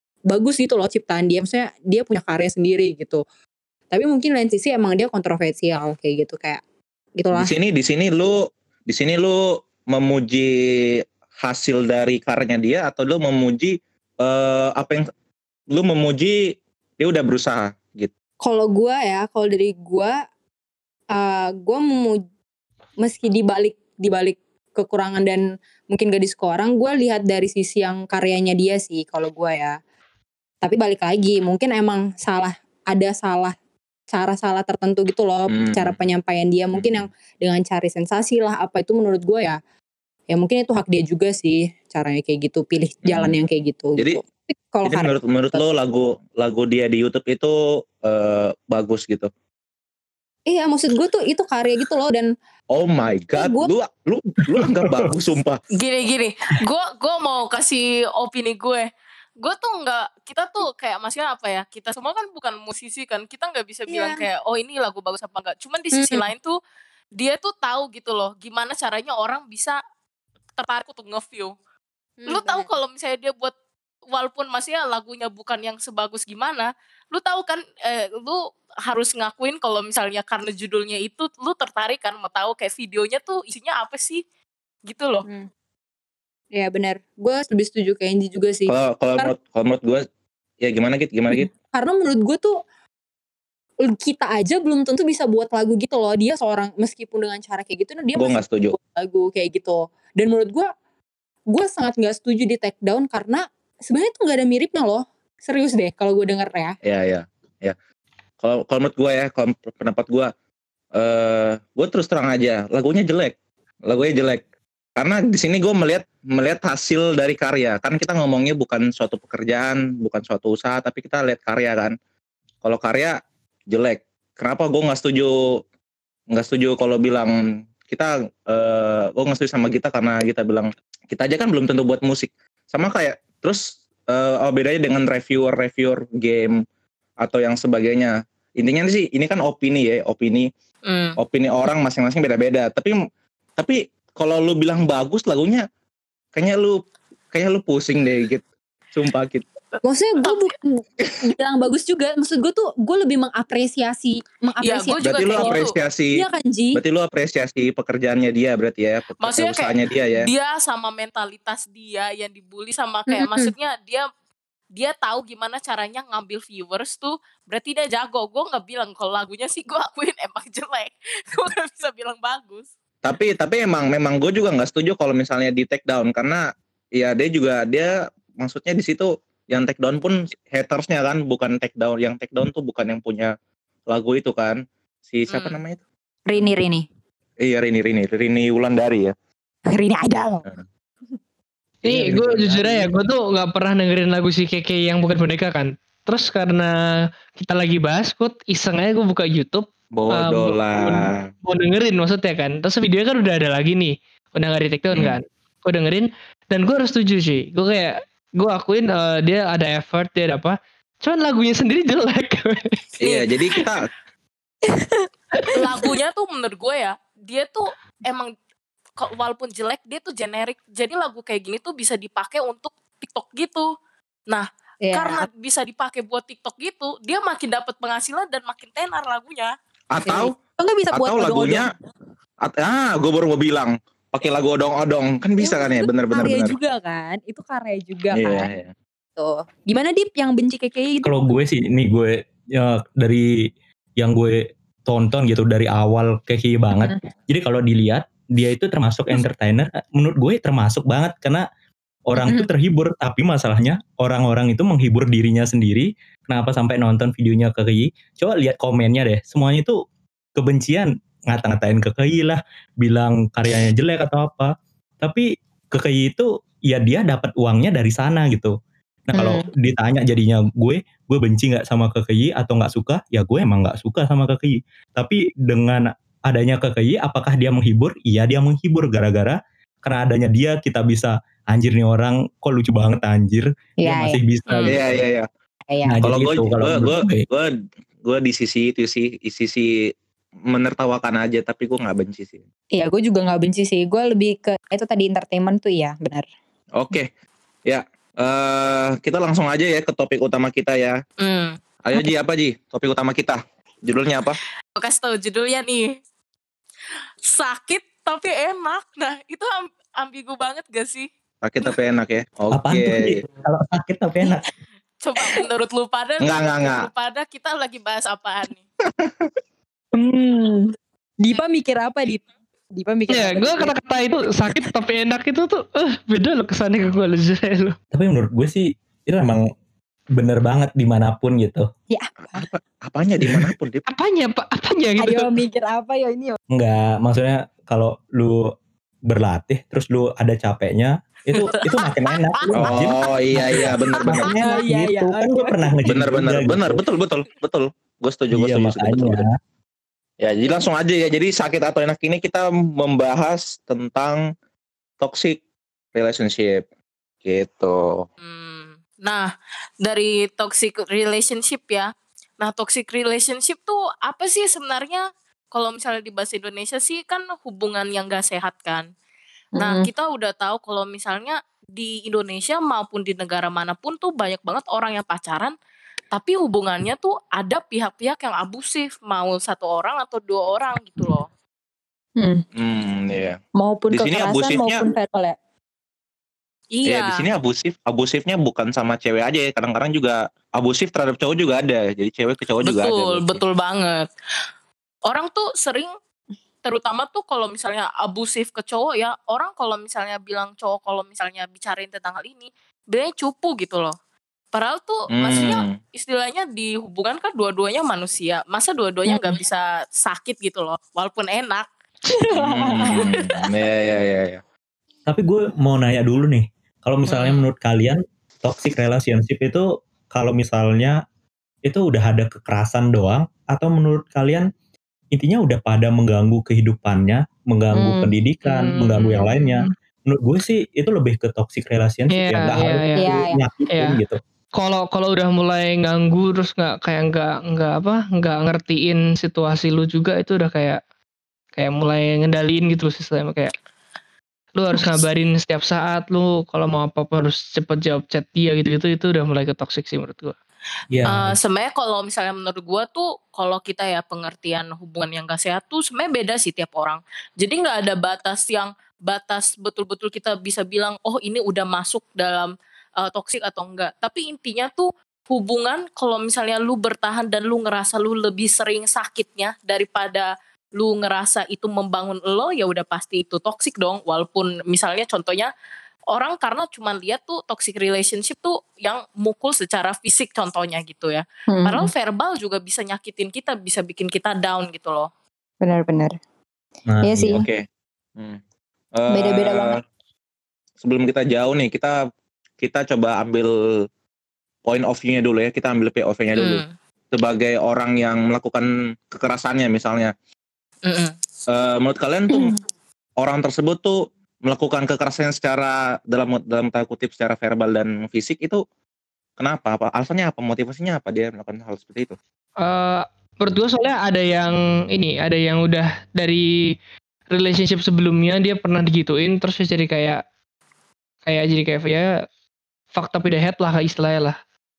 bagus gitu loh ciptaan dia. Maksudnya dia punya karya sendiri gitu. Tapi mungkin lain sisi emang dia kontroversial kayak gitu kayak gitulah. Di sini di sini lu di sini lu memuji hasil dari karyanya dia atau lu memuji eh, apa yang lu memuji dia udah berusaha gitu. Kalau gua ya, kalau dari gua eh gua mau meski dibalik dibalik kekurangan dan mungkin gak disuka orang, gua lihat dari sisi yang karyanya dia sih kalau gua ya. Tapi balik lagi, mungkin emang salah ada salah cara salah tertentu gitu loh Hmm. cara penyampaian dia mungkin yang dengan cari sensasi lah apa itu menurut gua ya ya mungkin itu hak dia juga sih caranya kayak gitu pilih jalan Hmm. yang kayak gitu Jadi- gitu. Kalau menurut menurut lo lagu lagu dia di YouTube itu eh, bagus gitu. iya maksud gue tuh itu karya gitu loh dan Oh my god, gua- lu lu lu anggap bagus sumpah. Gini gini, gue gue mau kasih opini gue. Gue tuh nggak, kita tuh kayak maksudnya apa ya? Kita semua kan bukan musisi kan, kita nggak bisa bilang Iya. kayak oh ini lagu bagus apa enggak. Cuman di sisi Mm. lain tuh dia tuh tahu gitu loh, gimana caranya orang bisa tertarik untuk nge-view. Hmm, lu tahu kalau misalnya dia buat walaupun maksudnya lagunya bukan yang sebagus gimana, lu tahu kan eh, lu harus ngakuin kalau misalnya karena judulnya itu lu tertarik kan mau tahu kayak videonya tuh isinya apa sih gitu loh. Ya benar, gue lebih setuju kayak Andy juga sih. Kalau kalau menurut kalau menurut gue ya gimana gitu gimana gitu. Karena menurut gue tuh kita aja belum tentu bisa buat lagu gitu loh. Dia seorang meskipun dengan cara kayak gitu, dia Gue masih nggak setuju. buat lagu kayak gitu. Dan menurut gue, gue sangat nggak setuju di take down karena sebenarnya tuh nggak ada miripnya loh. Serius deh kalau gue denger ya. Ya ya ya. Kalau kalau menurut gue ya, kalau pendapat gue, eh gue terus terang aja, lagunya jelek, lagunya jelek. Karena di sini gue melihat melihat hasil dari karya. Kan kita ngomongnya bukan suatu pekerjaan, bukan suatu usaha, tapi kita lihat karya kan. Kalau karya jelek. Kenapa gue nggak setuju nggak setuju kalau bilang kita eh gue nggak setuju sama kita karena kita bilang kita aja kan belum tentu buat musik. Sama kayak terus eh, apa bedanya dengan reviewer reviewer game atau yang sebagainya. Intinya sih ini kan opini ya, opini Hmm. opini orang masing-masing beda-beda. Tapi tapi kalau lu bilang bagus lagunya kayaknya lu kayaknya lu pusing deh gitu. Sumpah gitu. Maksudnya gue bukan bilang bagus juga. Maksud gue tuh gue lebih mengapresiasi, mengapresiasi. Iya, gua juga Berarti lu kayak gitu. apresiasi Iya kan Ji? berarti lu apresiasi pekerjaannya dia berarti ya, Maksudnya kayak dia ya. Dia sama mentalitas dia yang dibully sama kayak Mm-mm. maksudnya dia dia tahu gimana caranya ngambil viewers tuh berarti dia jago gue nggak bilang kalau lagunya sih gue akuin emang jelek gue nggak bisa bilang bagus Tapi tapi emang memang gue juga nggak setuju kalau misalnya di take down karena ya dia juga dia maksudnya di situ yang take down pun hatersnya kan bukan take down yang take down tuh bukan yang punya lagu itu kan si siapa Hmm. namanya itu Rini Rini. iya Rini Rini Rini Wulandari ya Rini Idol. Nih Iya, gue jujur aja, gue tuh nggak pernah dengerin lagu si Keke yang bukan boneka kan. Terus karena kita lagi bahas, gue iseng aja gue buka YouTube bodoh Ah, lah mau dengerin maksudnya kan. Terus video kan udah ada lagi nih, udah nggak di take down Hmm. kan. Gue dengerin dan gue harus setuju sih. Gue kayak gue akuin eh, dia ada effort dia ada apa. Cuman lagunya sendiri jelek. iya jadi kita lagunya tuh menurut gue ya dia tuh emang walaupun jelek dia tuh generik jadi lagu kayak gini tuh bisa dipakai untuk TikTok gitu Iya. karena bisa dipakai buat TikTok gitu dia makin dapat penghasilan dan makin tenar lagunya atau Lo nggak bisa buat atau lagunya at- ah gue baru mau bilang pakai lagu odong-odong kan bisa kan ya bener-bener karya bener juga kan. Itu karya juga iya kan. iya Tuh. Gimana Dip yang benci KKI gitu? Kalau gue sih ini gue ya dari yang gue tonton gitu dari awal keki banget. Jadi kalau dilihat dia itu termasuk entertainer. Menurut gue termasuk banget karena orang tuh terhibur. Tapi masalahnya orang-orang itu menghibur dirinya sendiri. Kenapa sampai nonton videonya KKI? Coba lihat komennya deh. Semuanya itu kebencian ngata-ngatain KKI lah, bilang karyanya jelek atau apa. Tapi KKI itu ya dia dapat uangnya dari sana gitu. Nah kalau ditanya jadinya gue, gue benci nggak sama KKI atau nggak suka, ya gue emang nggak suka sama KKI. Tapi dengan adanya KKI, apakah dia menghibur? Iya dia menghibur gara-gara karena adanya dia kita bisa anjir nih orang kok lucu banget anjir, dia Iya, masih bisa. Hmm. gitu. iya iya iya iya. Nah, kalau gue gue. gue gue di sisi itu sih di sisi menertawakan aja tapi gue nggak benci sih. Iya, gue juga nggak benci sih. Gue lebih ke itu tadi entertainment tuh ya, benar. oke ya eh kita langsung aja ya ke topik utama kita ya. Hmm. ayo Ji apa Ji? Topik utama kita. Judulnya apa? Gue kasih tau judulnya nih. Sakit tapi enak. Nah itu am- ambigu banget gak sih? Sakit tapi enak ya? Oke. Ki? kalau sakit tapi enak. coba menurut lu pada. Enggak, enggak, menurut enggak. lu pada kita lagi bahas apaan nih Hmm. Dipa mikir apa Dip? Dipa mikir ya apa? gue kata-kata itu sakit tapi enak itu tuh eh beda loh kesannya ke gue lo. Tapi menurut gue sih itu emang bener banget di mana pun gitu. Ya, apa apanya di mana pun Dip? Apanya pak? Apanya gitu? ayo mikir apa ya ini? Enggak, maksudnya kalau lu berlatih terus lu ada capeknya itu itu makin enak. Oh iya iya benar benar makin enak Oh, iya, gitu. iya. Kan gue pernah nge-gym benar benar benar gitu. betul betul betul gue setuju gue Iya setuju, betul. Ya, jadi langsung aja ya. Jadi sakit atau enak ini kita membahas tentang toxic relationship. Gitu. Hmm. Nah, dari toxic relationship ya. Nah, toxic relationship tuh apa sih sebenarnya? Kalau misalnya di bahasa Indonesia sih kan hubungan yang gak sehat kan. Nah, Mm-mm. kita udah tahu kalau misalnya di Indonesia maupun di negara mana pun tuh banyak banget orang yang pacaran, tapi hubungannya tuh ada pihak-pihak yang abusif, mau satu orang atau dua orang gitu loh. Hmm. Hmm, iya. Maupun Di sini abusifnya- maupun verbal ya. Iya. Ya, di sini abusif, abusifnya bukan sama cewek aja ya. Kadang-kadang juga abusif terhadap cowok juga ada. Jadi cewek ke cowok juga ada. betul, betul banget. Orang tuh sering terutama tuh kalau misalnya abusif ke cowok ya, orang kalau misalnya bilang cowok kalau misalnya bicarain tentang hal ini, bilangnya cupu gitu loh. Padahal tuh maksudnya Hmm. istilahnya di hubungan kan dua-duanya manusia. Masa dua-duanya nggak bisa sakit gitu loh, walaupun enak. Hmm. Ya, ya, ya, ya. Tapi gue mau nanya dulu nih, kalau misalnya Hmm. menurut kalian toxic relationship itu kalau misalnya itu udah ada kekerasan doang atau menurut kalian intinya udah pada mengganggu kehidupannya, mengganggu Hmm. pendidikan, Hmm. mengganggu yang lainnya. Menurut gue sih itu lebih ke toxic relationship Iya, ya, nggak iya, harus iya. Iya, iya. nyakitin Iya. gitu. Kalau kalau udah mulai ganggu terus nggak kayak nggak nggak apa nggak ngertiin situasi lu juga itu udah kayak kayak mulai ngendaliin gitu loh sistemnya kayak lu harus ngabarin setiap saat lu kalau mau apa apa harus cepet jawab chat dia gitu gitu itu udah mulai ke toxic sih menurut gua Iya. Eh, sebenarnya kalau misalnya menurut gua tuh kalau kita ya pengertian hubungan yang gak sehat tuh sebenarnya beda sih tiap orang. Jadi nggak ada batas yang batas betul-betul kita bisa bilang oh ini udah masuk dalam eh, toxic atau enggak. Tapi intinya tuh hubungan kalau misalnya lu bertahan dan lu ngerasa lu lebih sering sakitnya daripada lu ngerasa itu membangun lo ya udah pasti itu toxic dong walaupun misalnya contohnya orang karena cuma lihat tuh toxic relationship tuh yang mukul secara fisik contohnya gitu ya Hmm, Padahal verbal juga bisa nyakitin kita, bisa bikin kita down gitu loh. benar-benar. Nah, Iya sih. Oke. Hmm. Beda-beda Eh, banget. Sebelum kita jauh nih, kita kita coba ambil point of view-nya dulu ya. Kita ambil POV-nya dulu. Hmm, Sebagai orang yang melakukan kekerasannya misalnya. mm-mm. Eh, menurut kalian tuh orang tersebut tuh melakukan kekerasan secara dalam dalam tanda kutip secara verbal dan fisik itu kenapa? Apa alasannya apa? Motivasinya apa dia melakukan hal seperti itu? eh menurut gue soalnya ada yang ini ada yang udah dari relationship sebelumnya dia pernah digituin terus dia jadi kayak kayak jadi kayak ya fucked up in the head lah istilahnya lah